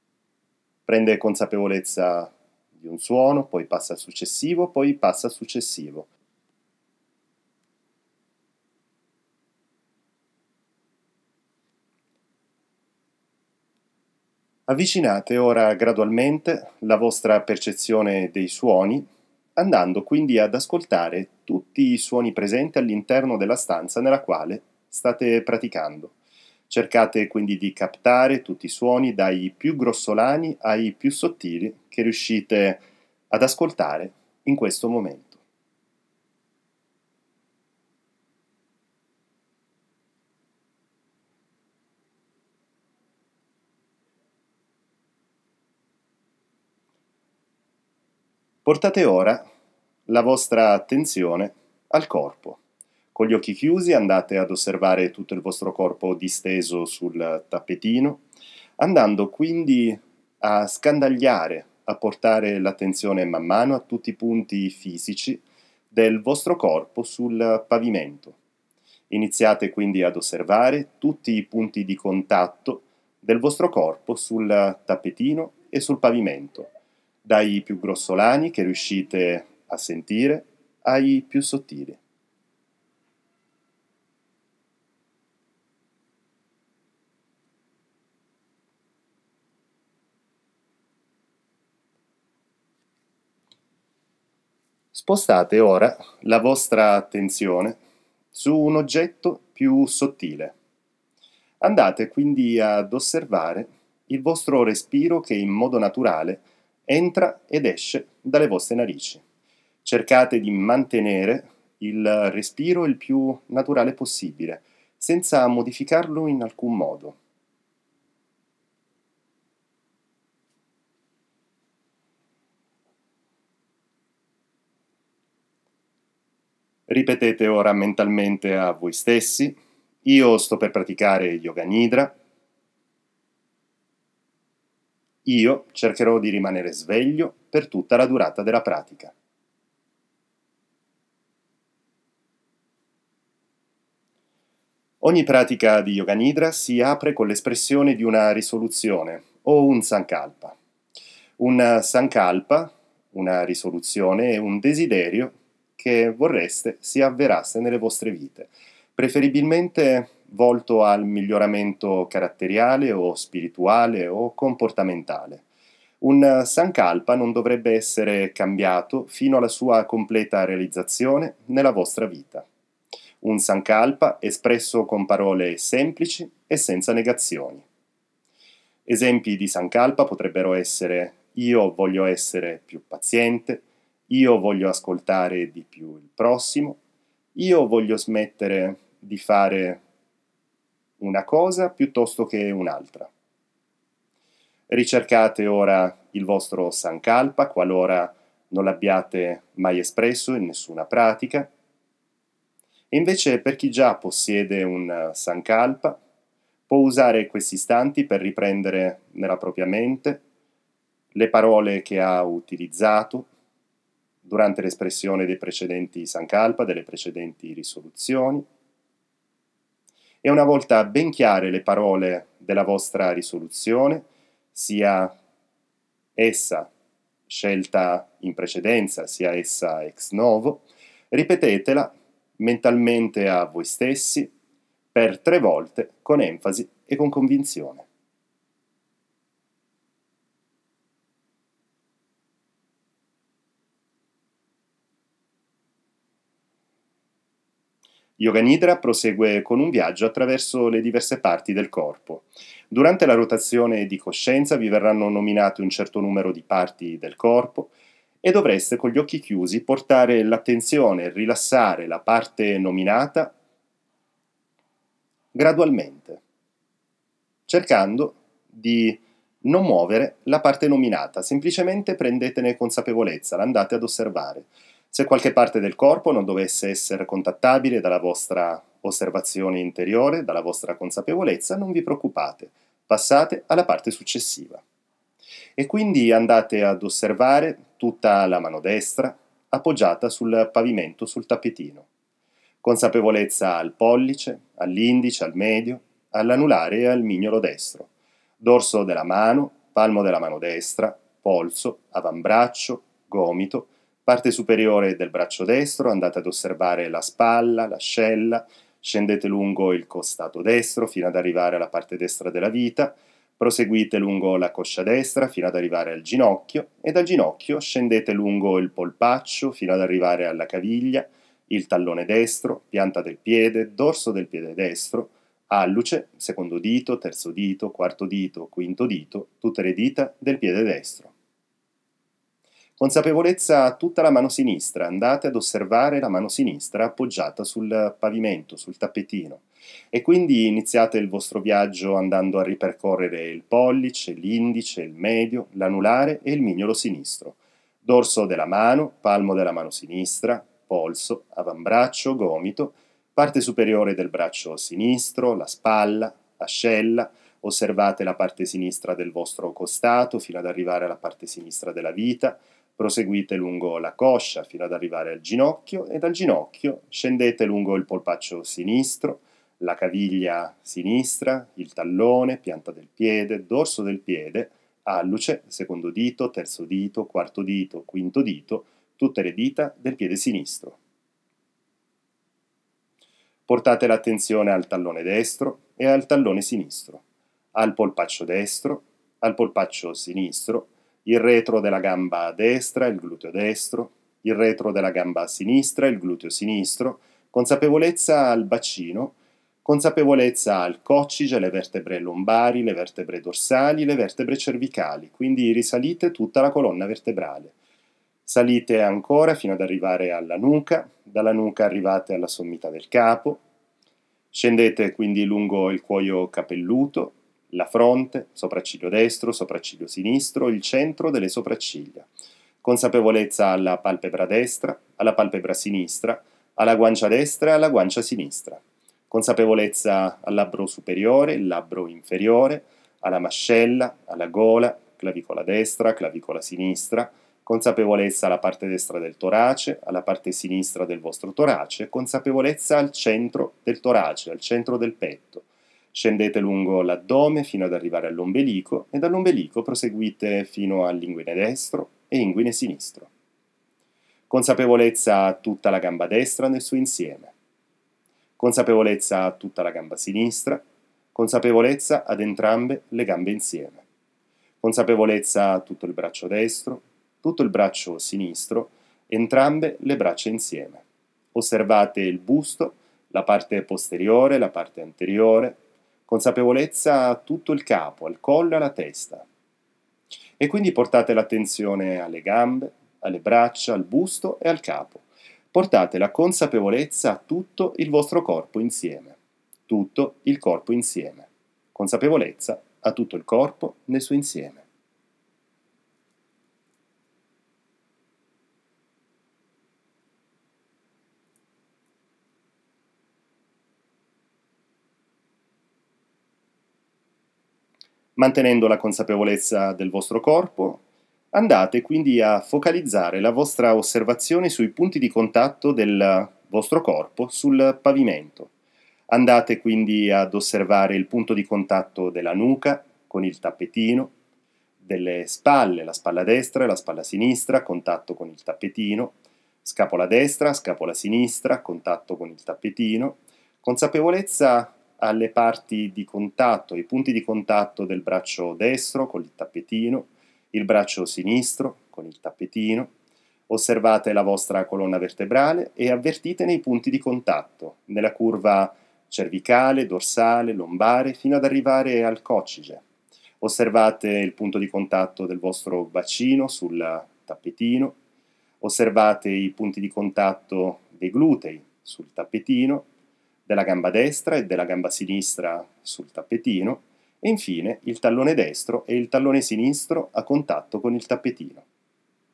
prende consapevolezza di un suono, poi passa al successivo, poi passa al successivo Avvicinate ora gradualmente la vostra percezione dei suoni, andando quindi ad ascoltare tutti i suoni presenti all'interno della stanza nella quale state praticando. Cercate quindi di captare tutti i suoni dai più grossolani ai più sottili che riuscite ad ascoltare in questo momento. Portate ora la vostra attenzione al corpo. Con gli occhi chiusi andate ad osservare tutto il vostro corpo disteso sul tappetino, andando quindi a scandagliare, a portare l'attenzione man mano a tutti i punti fisici del vostro corpo sul pavimento. Iniziate quindi ad osservare tutti i punti di contatto del vostro corpo sul tappetino e sul pavimento, dai più grossolani che riuscite a sentire ai più sottili. Spostate ora la vostra attenzione su un oggetto più sottile. Andate quindi ad osservare il vostro respiro che in modo naturale entra ed esce dalle vostre narici. Cercate di mantenere il respiro il più naturale possibile, senza modificarlo in alcun modo. Ripetete ora mentalmente a voi stessi, io sto per praticare yoga nidra, io cercherò di rimanere sveglio per tutta la durata della pratica. Ogni pratica di Yoga Nidra si apre con l'espressione di una risoluzione o un sankalpa. Un sankalpa, una risoluzione, è un desiderio che vorreste si avverasse nelle vostre vite, preferibilmente volto al miglioramento caratteriale o spirituale o comportamentale. Un Sankalpa non dovrebbe essere cambiato fino alla sua completa realizzazione nella vostra vita. Un Sankalpa espresso con parole semplici e senza negazioni. Esempi di Sankalpa potrebbero essere io voglio essere più paziente, io voglio ascoltare di più il prossimo, io voglio smettere di fare una cosa piuttosto che un'altra. Ricercate ora il vostro Sankalpa qualora non l'abbiate mai espresso in nessuna pratica. E invece per chi già possiede un Sankalpa, può usare questi istanti per riprendere nella propria mente le parole che ha utilizzato durante l'espressione dei precedenti Sankalpa, delle precedenti risoluzioni. E una volta ben chiare le parole della vostra risoluzione, sia essa scelta in precedenza, sia essa ex novo, ripetetela mentalmente a voi stessi per tre volte con enfasi e con convinzione. Yoga Nidra prosegue con un viaggio attraverso le diverse parti del corpo. Durante la rotazione di coscienza vi verranno nominate un certo numero di parti del corpo e dovreste con gli occhi chiusi portare l'attenzione e rilassare la parte nominata gradualmente, cercando di non muovere la parte nominata, semplicemente prendetene consapevolezza, l'andate ad osservare. Se qualche parte del corpo non dovesse essere contattabile dalla vostra osservazione interiore, dalla vostra consapevolezza, non vi preoccupate, passate alla parte successiva. E quindi andate ad osservare tutta la mano destra appoggiata sul pavimento, sul tappetino. Consapevolezza al pollice, all'indice, al medio, all'anulare e al mignolo destro. Dorso della mano, palmo della mano destra, polso, avambraccio, gomito, Parte superiore del braccio destro, andate ad osservare la spalla, l'ascella, scendete lungo il costato destro fino ad arrivare alla parte destra della vita, proseguite lungo la coscia destra fino ad arrivare al ginocchio e dal ginocchio scendete lungo il polpaccio fino ad arrivare alla caviglia, il tallone destro, pianta del piede, dorso del piede destro, alluce, secondo dito, terzo dito, quarto dito, quinto dito, tutte le dita del piede destro. Consapevolezza tutta la mano sinistra, andate ad osservare la mano sinistra appoggiata sul pavimento, sul tappetino. E quindi iniziate il vostro viaggio andando a ripercorrere il pollice, l'indice, il medio, l'anulare e il mignolo sinistro. dorso della mano, palmo della mano sinistra, polso, avambraccio, gomito, parte superiore del braccio sinistro, la spalla, ascella, osservate la parte sinistra del vostro costato fino ad arrivare alla parte sinistra della vita, proseguite lungo la coscia fino ad arrivare al ginocchio e dal ginocchio scendete lungo il polpaccio sinistro, la caviglia sinistra, il tallone, pianta del piede, dorso del piede, alluce, secondo dito, terzo dito, quarto dito, quinto dito, tutte le dita del piede sinistro. Portate l'attenzione al tallone destro e al tallone sinistro, al polpaccio destro, al polpaccio sinistro, il retro della gamba destra, il gluteo destro, il retro della gamba sinistra, il gluteo sinistro, consapevolezza al bacino, consapevolezza al coccige, le vertebre lombari, le vertebre dorsali, le vertebre cervicali, quindi risalite tutta la colonna vertebrale. Salite ancora fino ad arrivare alla nuca, dalla nuca arrivate alla sommità del capo, scendete quindi lungo il cuoio capelluto, la fronte, sopracciglio destro, sopracciglio sinistro, il centro delle sopracciglia. Consapevolezza alla palpebra destra, alla palpebra sinistra, alla guancia destra e alla guancia sinistra. Consapevolezza al labbro superiore, labbro inferiore, alla mascella, alla gola, clavicola destra, clavicola sinistra, consapevolezza alla parte destra del torace, alla parte sinistra del vostro torace, consapevolezza al centro del torace, al centro del petto. Scendete lungo l'addome fino ad arrivare all'ombelico e dall'ombelico proseguite fino all'inguine destro e inguine sinistro. Consapevolezza a tutta la gamba destra nel suo insieme. Consapevolezza a tutta la gamba sinistra. Consapevolezza ad entrambe le gambe insieme. Consapevolezza a tutto il braccio destro, tutto il braccio sinistro, entrambe le braccia insieme. Osservate il busto, la parte posteriore, la parte anteriore, consapevolezza a tutto il capo, al collo e alla testa. E quindi portate l'attenzione alle gambe, alle braccia, al busto e al capo. Portate la consapevolezza a tutto il vostro corpo insieme. Tutto il corpo insieme. Consapevolezza a tutto il corpo nel suo insieme. Mantenendo la consapevolezza del vostro corpo, andate quindi a focalizzare la vostra osservazione sui punti di contatto del vostro corpo sul pavimento. Andate quindi ad osservare il punto di contatto della nuca con il tappetino, delle spalle, la spalla destra e la spalla sinistra, contatto con il tappetino, scapola destra, scapola sinistra, contatto con il tappetino, consapevolezza alle parti di contatto, ai punti di contatto del braccio destro con il tappetino, il braccio sinistro con il tappetino. Osservate la vostra colonna vertebrale e avvertite nei punti di contatto, nella curva cervicale, dorsale, lombare, fino ad arrivare al coccige. Osservate il punto di contatto del vostro bacino sul tappetino. Osservate i punti di contatto dei glutei sul tappetino della gamba destra e della gamba sinistra sul tappetino e infine il tallone destro e il tallone sinistro a contatto con il tappetino.